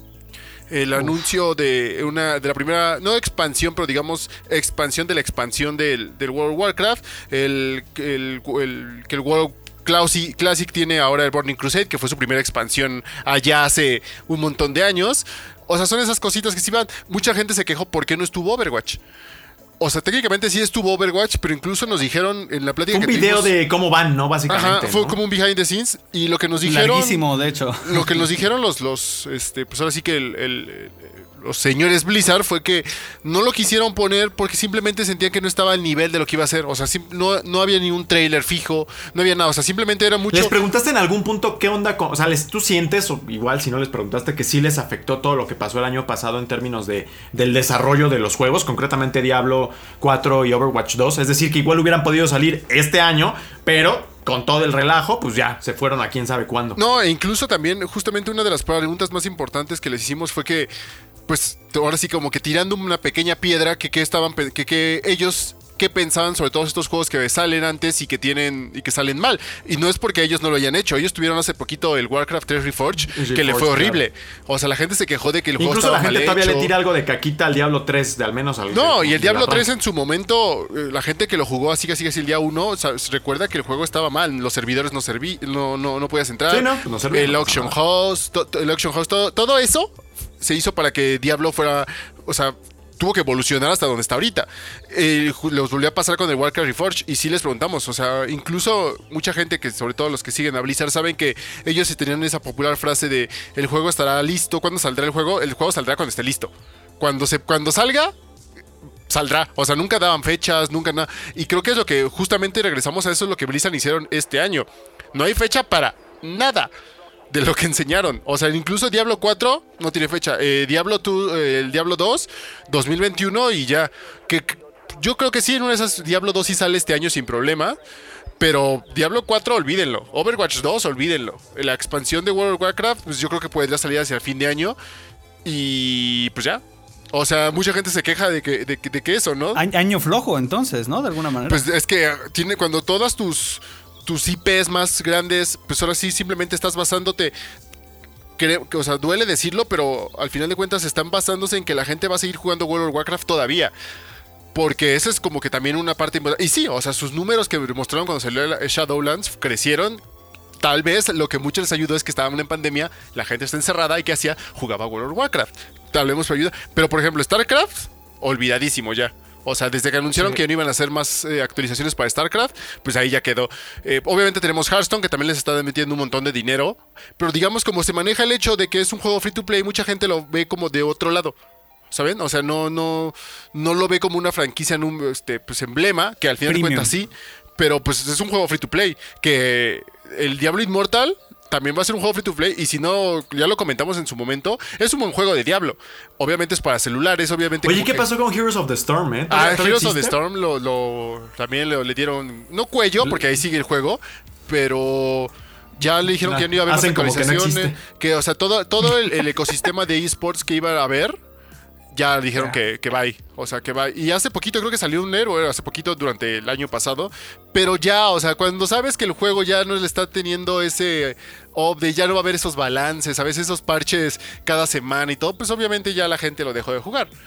el anuncio de una de la primera, no expansión, pero digamos expansión de la expansión del, del World of Warcraft, el, el- el- que el World Classic, Classic tiene ahora el Burning Crusade, que fue su primera expansión allá hace un montón de años. O sea, son esas cositas que sí van. Mucha gente se quejó por qué no estuvo Overwatch. O sea, técnicamente sí estuvo Overwatch, pero incluso nos dijeron en la plática Fue un que video tuvimos- de cómo van, ¿no? Básicamente. Ajá, fue ¿no? como un behind the scenes y lo que nos dijeron Larguísimo, de hecho. lo que nos dijeron los, los, este, pues ahora sí que el- el- el- los señores Blizzard fue que no lo quisieron poner porque simplemente sentían que no estaba al nivel de lo que iba a ser. O sea, no, no había ni un trailer fijo, no había nada. O sea, simplemente era mucho. ¿Les preguntaste en algún punto qué onda con... O sea, les, tú sientes, o igual si no les preguntaste, que sí les afectó todo lo que pasó el año pasado en términos de, del desarrollo de los juegos, concretamente Diablo 4 y Overwatch 2. Es decir, que igual hubieran podido salir este año, pero con todo el relajo, pues ya se fueron a quién sabe cuándo. No, e incluso también, justamente una de las preguntas más importantes que les hicimos fue que, pues, ahora sí como que tirando una pequeña piedra, que, que estaban, que, que ellos qué pensaban sobre todos estos juegos que salen antes y que tienen y que salen mal. Y no es porque ellos no lo hayan hecho. Ellos tuvieron hace poquito el Warcraft 3 Reforged, Reforged, que le fue claro. horrible. O sea, la gente se quejó de que el juego Incluso estaba la gente mal todavía le tira algo de caquita al Diablo 3, de al menos al No, y el Diablo arranque. 3 en su momento, eh, la gente que lo jugó así, así, así el día 1, recuerda que el juego estaba mal, los servidores no serví, no, no, no podías entrar. Sí, no, no servía, el auction house, to- el auction house, todo, todo eso se hizo para que Diablo fuera, o sea, tuvo que evolucionar hasta donde está ahorita. Eh, los volvió a pasar con el Warcraft Reforged y sí les preguntamos, o sea, incluso mucha gente que, sobre todo los que siguen a Blizzard, saben que ellos sí tenían esa popular frase de el juego estará listo, ¿cuándo saldrá el juego? El juego saldrá cuando esté listo. Cuando, se, cuando salga, saldrá. O sea, nunca daban fechas, nunca nada. Y creo que es lo que justamente regresamos a eso, es lo que Blizzard hicieron este año. No hay fecha para nada de lo que enseñaron. O sea, incluso Diablo 4 no tiene fecha. Eh, Diablo 2, eh, el Diablo 2, 2021 y ya. Que, yo creo que sí, en una de esas Diablo 2 sí sale este año sin problema. Pero Diablo 4, olvídenlo. Overwatch 2, olvídenlo. La expansión de World of Warcraft, pues yo creo que podría salir hacia el fin de año. Y pues ya. O sea, mucha gente se queja de que, de, que- de que eso, ¿no? Año flojo, entonces, ¿no? De alguna manera. Pues es que tiene cuando todas tus tus IPs más grandes, pues ahora sí simplemente estás basándote creo que, o sea, duele decirlo, pero al final de cuentas están basándose en que la gente va a seguir jugando World of Warcraft todavía. Porque esa es como que también una parte importante. Y sí, o sea, sus números que mostraron cuando salió Shadowlands crecieron. Tal vez lo que mucho les ayudó es que estaban en pandemia, la gente está encerrada y que hacía, jugaba World of Warcraft. Hablemos por ayuda. Pero por ejemplo, StarCraft, olvidadísimo ya. O sea, desde que anunciaron que no iban a hacer más eh, actualizaciones para StarCraft, pues ahí ya quedó. Eh, obviamente tenemos Hearthstone, que también les está metiendo un montón de dinero. Pero digamos, como se maneja el hecho de que es un juego free to play, mucha gente lo ve como de otro lado. ¿Saben? O sea, no, no, no lo ve como una franquicia en un este, pues, emblema, que al final de Premium. cuentas sí. Pero pues es un juego free to play. Que el Diablo Inmortal también va a ser un juego free to play. Y si no, ya lo comentamos en su momento, es un buen juego de Diablo. Obviamente es para celulares, obviamente. Oye, ¿qué que- pasó con Heroes of the Storm, eh? Ah, ¿Todavía- todavía Heroes of the? Storm lo, lo- también le, le dieron, no cuello, porque ahí sigue el juego, pero ya le dijeron Nah, que ya no iba a haber más no que, o sea, todo, todo el, el ecosistema de esports que iba a haber, ya dijeron que, que va ahí. O sea, que va. Y hace poquito creo que salió un héroe, hace poquito durante el año pasado. Pero ya, o sea, cuando sabes que el juego ya no le está teniendo ese update, ya no va a haber esos balances, a veces esos parches cada semana y todo, pues obviamente ya la gente lo dejó de jugar.